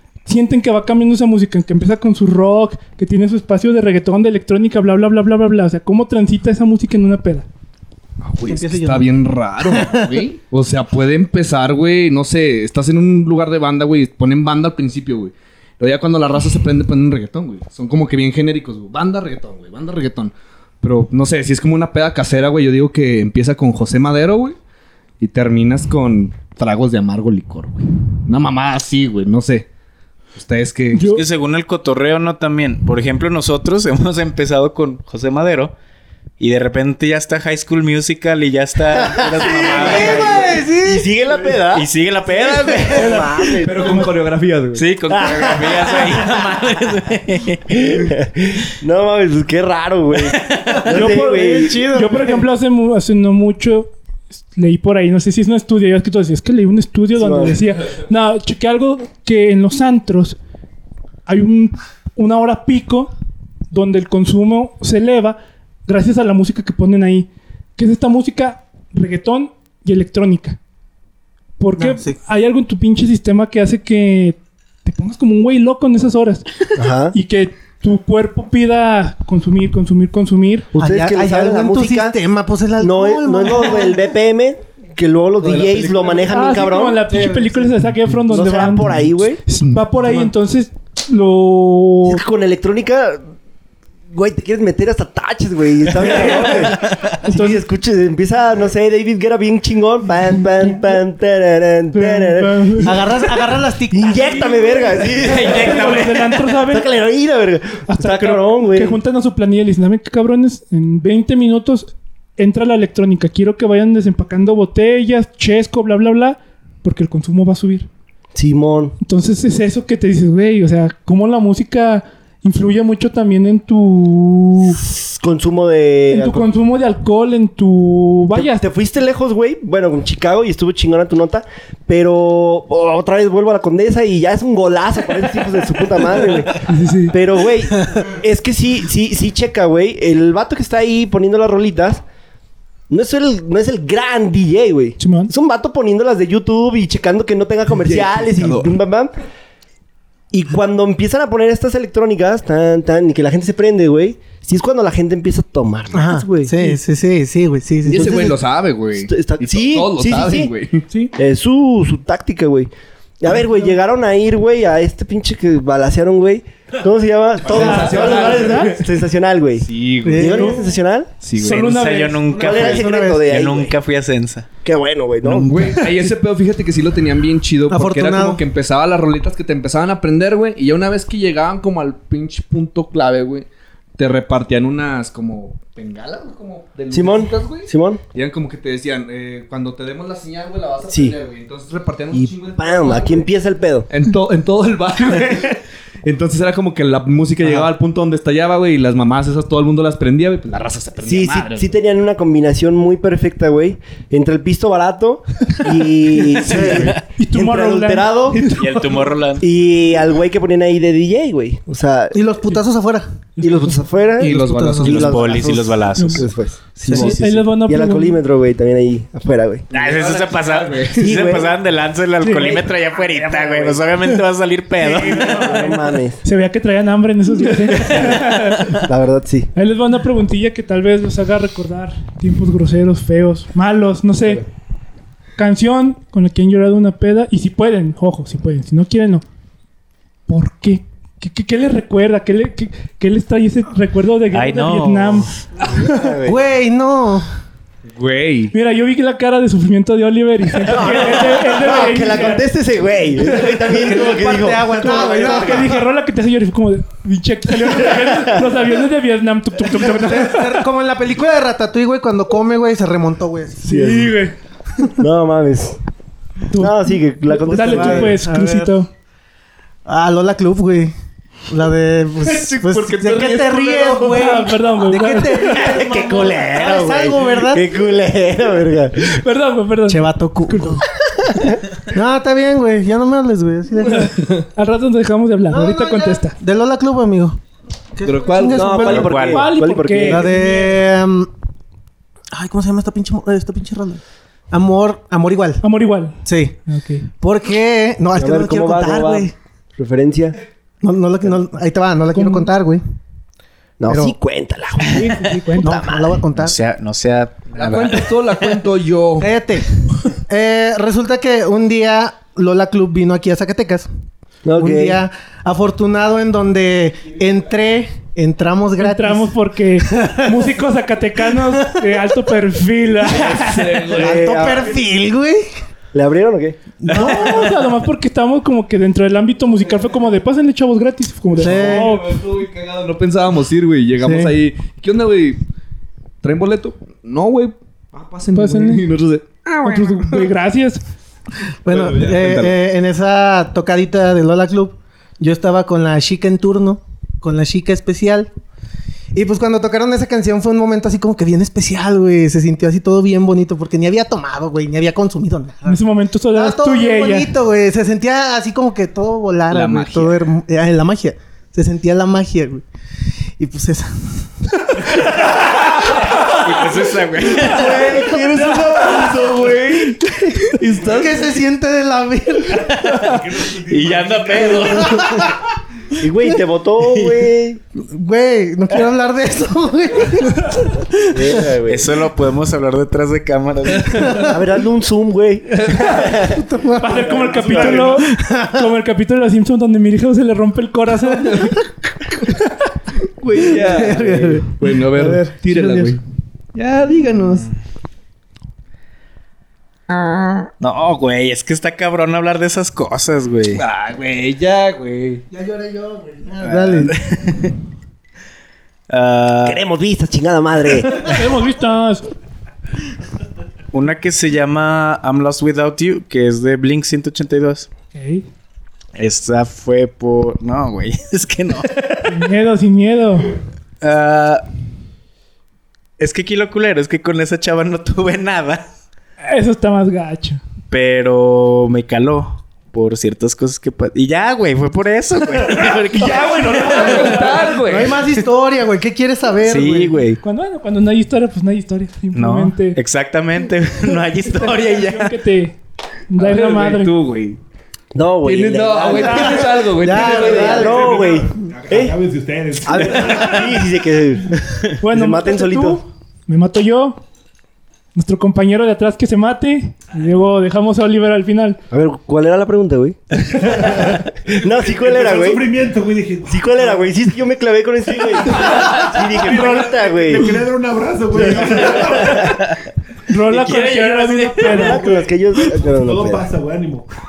sienten que va cambiando esa música? Que empieza con su rock, que tiene su espacio de reggaetón, de electrónica, bla, bla, bla, bla, bla, bla. O sea, ¿cómo transita esa música en una peda? Güey, es que está bien raro, güey. O sea, puede empezar, güey. No sé, estás en un lugar de banda, güey. Ponen banda al principio, güey. Pero ya cuando la raza se prende, ponen reggaetón, güey. Son como que bien genéricos, güey. Banda reggaetón, güey. Banda reggaetón. Pero no sé, si es como una peda casera, güey. Yo digo que empieza con José Madero, güey. Y terminas con tragos de amargo licor, güey. Una mamada así, güey. No sé. Ustedes que. Yo- Que según el cotorreo, no también. Por ejemplo, nosotros hemos empezado con José Madero. Y de repente ya está High School Musical y ya está... puras mamadas. ¿Y sigue la peda? y sigue la peda, güey. Pero con coreografías, güey. Sí, con coreografías ahí. madres, güey. No mames, pues qué raro, güey. No Yo, sé, por, güey. yo, por ejemplo, hace, mu- hace no mucho leí por ahí, no sé si es un estudio, yo escrito así, es que leí un estudio donde vale. decía, no, chequé algo que en los antros hay un, una hora pico donde el consumo se eleva gracias a la música que ponen ahí, que es esta música reggaetón y electrónica. Porque No, sí. hay algo en tu pinche sistema que hace que te pongas como un güey loco en esas horas Ajá. y que tu cuerpo pida consumir, consumir, consumir. Ustedes Allá- que les allá saben la en tu música. sistema, pues el No es, alcohol, no es man. lo del BPM, que luego los Lo de la DJs lo manejan Ah, bien sí, como en cabrón. la pinche película esa de Zac Efron ¿No donde será van- por ahí, güey? Va por ahí, entonces lo... Con electrónica Güey, te quieres meter hasta taches, güey. Está bien, güey. Entonces, escuches, empieza, no sé, David Guerra bien chingón. Pan, pan, pan, tararán, tararán. Agarras, agarras las tic. Inyéctame, verga, sí. Como los del antro, ¿saben? Sácale la heroína, verga. Está que- cabrón, güey. Que juntan a su planilla y le dicen, "Dame, qué cabrones, en 20 minutos entra la electrónica. Quiero que vayan desempacando botellas, chesco, bla, bla, bla. Porque el consumo va a subir. Simón. Entonces es eso que te dices, güey. O sea, cómo la música influye mucho también en tu... Consumo de... En tu alcohol. consumo de alcohol, en tu... Vaya, Te, te fuiste lejos, güey. Bueno, con Chicago y estuvo chingona tu nota. Pero oh, otra vez vuelvo a la condesa y ya es un golazo para esos hijos de su puta madre, güey. Sí, sí. Pero, güey, es que sí, sí, sí, checa, güey. El vato que está ahí poniendo las rolitas no es el, no es el gran DJ, güey. Simón. Es un vato poniéndolas de YouTube y checando que no tenga comerciales y Claro. bum, bam, bam. Y cuando empiezan a poner estas electrónicas, tan, tan, y que la gente se prende, güey, sí es cuando la gente empieza a tomar más, Ajá, pues, güey. sí, sí, sí, sí, güey, sí, sí. Y ese Entonces, güey lo sabe, güey. Está- está- Y to- sí, todos lo sí, sí, sí. saben, güey. Sí. Es Eh, su, su táctica, güey. A ver, güey, llegaron a ir, güey, a este pinche que balacearon, güey. ¿Cómo se llama? Todos Sensacional. todos los bares, ¿verdad? Sensacional, güey. Sí, güey. güey. ¿Llegaron a ir a sensacional? Sí, güey. Solo una Sensa, yo vez. nunca ¿Cuál era el fui. secreto de ahí? Yo güey? nunca fui a Sensa. Qué bueno, güey, ¿no? Güey, ahí ese pedo, fíjate que sí lo tenían bien chido. Porque era Afortunado. como que empezaba las rolitas que te empezaban a prender, güey. Y ya una vez que llegaban como al pinche punto clave, güey, te repartían unas como bengalas, güey, como de Simón, lucecitas, güey. Simón. Y eran como que te decían, eh, cuando te demos la señal, güey, la vas a Sí. prender, güey. Entonces repartían un Y chingo de ¡pam! Aquí empieza el pedo. en, to- en todo el bar, güey. Entonces era como que la música llegaba al punto donde estallaba, güey, y las mamás esas todo el mundo las prendía, güey, pues la raza se prendía. Sí, sí, madre, sí tenían una combinación muy perfecta, güey. Entre el pisto barato Y y... tu entre Tomorrowland. adulterado Y el tumor Roland. y al güey que ponían ahí de DJ, güey. O sea... Y los putazos afuera. Y los putos afuera. Y los balazos. Y Y los bolis y los balazos. Sí, Después. Sí, sí, ahí les van a pues, y el preguntar. alcoholímetro, güey, también ahí afuera, güey. Ah, eso se pasaba. güey. Sí, Sí, se güey. pasaban de lanza el alcoholímetro allá afuera, güey. Pues obviamente va a salir pedo. No mames. Se veía que traían hambre en esos días. ¿eh? La verdad, sí. Ahí les va una preguntilla que tal vez los haga recordar tiempos groseros, feos, malos, no sé. Canción con la que han llorado una peda. Y si pueden, ojo, si pueden. Si no quieren, no. ¿Por qué? ¿Qué, qué- qué les recuerda? ¿Qué, le- qué- qué les trae ese recuerdo de guerra Ay, de no. Vietnam? Güey, no. Güey. Mira, yo vi la cara de sufrimiento de Oliver y siento que él, él- él No, debería que la llorar. conteste ese güey. Ese güey también como que dijo... Como, como que dije, rola que te hace llorar. Y fue como de, "Pinche, aquí salieron los aviones, los aviones de Vietnam. tuc, tuc, tuc, tuc, tuc". Como en la película de Ratatouille, güey, cuando come, güey, se remontó, güey. Sí, güey. No mames. Tú. No, sí, que la conteste Dale ese tú, güey. pues, A ver. Crucito. Ah, Lola Club, güey. La de. Pues, pues, ¿De qué te ríes, güey? Ah, perdón, güey. ¿De qué te ríes? Qué mamón? culero, ¿Sabes güey. algo, verdad? Qué culero, verga. Perdón, güey, perdón. Chevato cuco. no, está bien, güey. Ya no me hables, güey. Así de- Al rato nos dejamos de hablar. No, Ahorita no, ya. contesta. De Lola Club, amigo. ¿Qué- ¿Pero cuál? chingas, No, un ¿cuál y perro? por qué? ¿Cuál y por qué? La de. um, Ay, ¿cómo se llama esta pinche, mo- eh, esta pinche rola? Amor, amor igual. Amor igual. Sí. Ok. Porque. No, es A que no ver, la quiero ¿cómo va? contar, ¿Cómo va? güey. Referencia. No, no la- no- ahí te va, no la quiero contar, güey. No, Pero- sí, cuéntala, güey. Sí, sí, sí, No, cuenta. no la voy a contar. No sea, no sea. La cuento tú, la cuento yo. Cállate. Eh, resulta que un día Lola Club vino aquí a Zacatecas. Ok. Un día afortunado en donde entré, entramos pues, gratis. Entramos porque músicos zacatecanos de alto perfil. Alto Eh, ah. perfil, güey. ¿Le abrieron o qué? No, o sea, nomás porque estamos como que dentro del ámbito musical fue como de pásenle chavos gratis. Como de, Sí. "Oh, Estuvo bien cagado, No pensábamos ir, güey. Llegamos Sí. ahí. ¿Qué onda, güey? ¿Traen boleto? No, güey. Ah, pásenle, Pásenle. güey. Y nosotros de... Ah, otros, pues, güey, gracias. Bueno, Bueno, ya, eh, cuéntalo. eh, en esa tocadita de Lola Club, yo estaba con la chica en turno, con la chica especial. Y pues cuando tocaron esa canción fue un momento así como que bien especial, güey. Se sintió así todo bien bonito porque ni había tomado, güey, ni había consumido nada. En ese momento solo Estaba eras Ah, todo tú y bien ella. bonito, güey. Se sentía así como que todo volara, La güey. magia. Todo hermo- eh, la magia. Se sentía la magia, güey. Y pues esa. Pues esa, güey. ¿Quieres un abuso, güey? ¿Qué se siente de la verga? Y ya anda pedo. Y, güey, te votó, güey. Güey, no quiero hablar de eso, güey. Verga, güey. Eso lo podemos hablar detrás de cámaras. A ver, hazle un zoom, güey. Va pues, a ser como el capítulo, como el capítulo de los Simpsons donde mi hijo se le rompe el corazón. Güey, ya. güey. bueno, a ver, A ver, tírala, Junior. güey. Ya, díganos. No, güey, es que está cabrón hablar de esas cosas, güey. Ah, güey, ya, güey. Ya lloré yo, güey. Dale. Ah, Queremos vistas, chingada madre. Hemos vistas. una que se llama I'm Lost Without You, que es de Blink 182. Ok. Esa fue por. No, güey, es que no. Sin miedo, sin miedo. Ah, es que aquí lo culero es que con esa chava no tuve nada. Eso está más gacho. Pero me caló por ciertas cosas que pa- Y ya, güey, fue por eso, güey. Porque ya, güey, no Contar, güey. No hay más historia, güey. ¿Qué quieres saber, güey? Sí, güey. Cuando, bueno, cuando no hay historia, pues no hay historia. No, Simplemente. exactamente. No hay historia y ya. Que te da A ver, en la güey, madre. Tú, güey. No, güey. Tienes- No, ilegal. güey, tienes algo, güey. Ya, tienes algo, güey, güey. No, güey. ¿Eh? Acaben de ustedes. A ver, Sí, sí, sí, que Bueno, se maten mátate tú, solitos. Me mato yo. Nuestro compañero de atrás que se mate. Y luego dejamos a Oliver al final. A ver, ¿cuál era la pregunta, güey? no, sí, ¿cuál era, Empezó el güey? sufrimiento, güey. Dije, Sí, ¿cuál era, güey? Sí, es que yo me clavé con ese, güey. Sí, dije, pronta, güey. le quería dar un abrazo, güey. Rola con cualquiera de una ¿Verdad? peda. Ah, Con las que yo... No, no, Todo espera. pasa, güey, ánimo.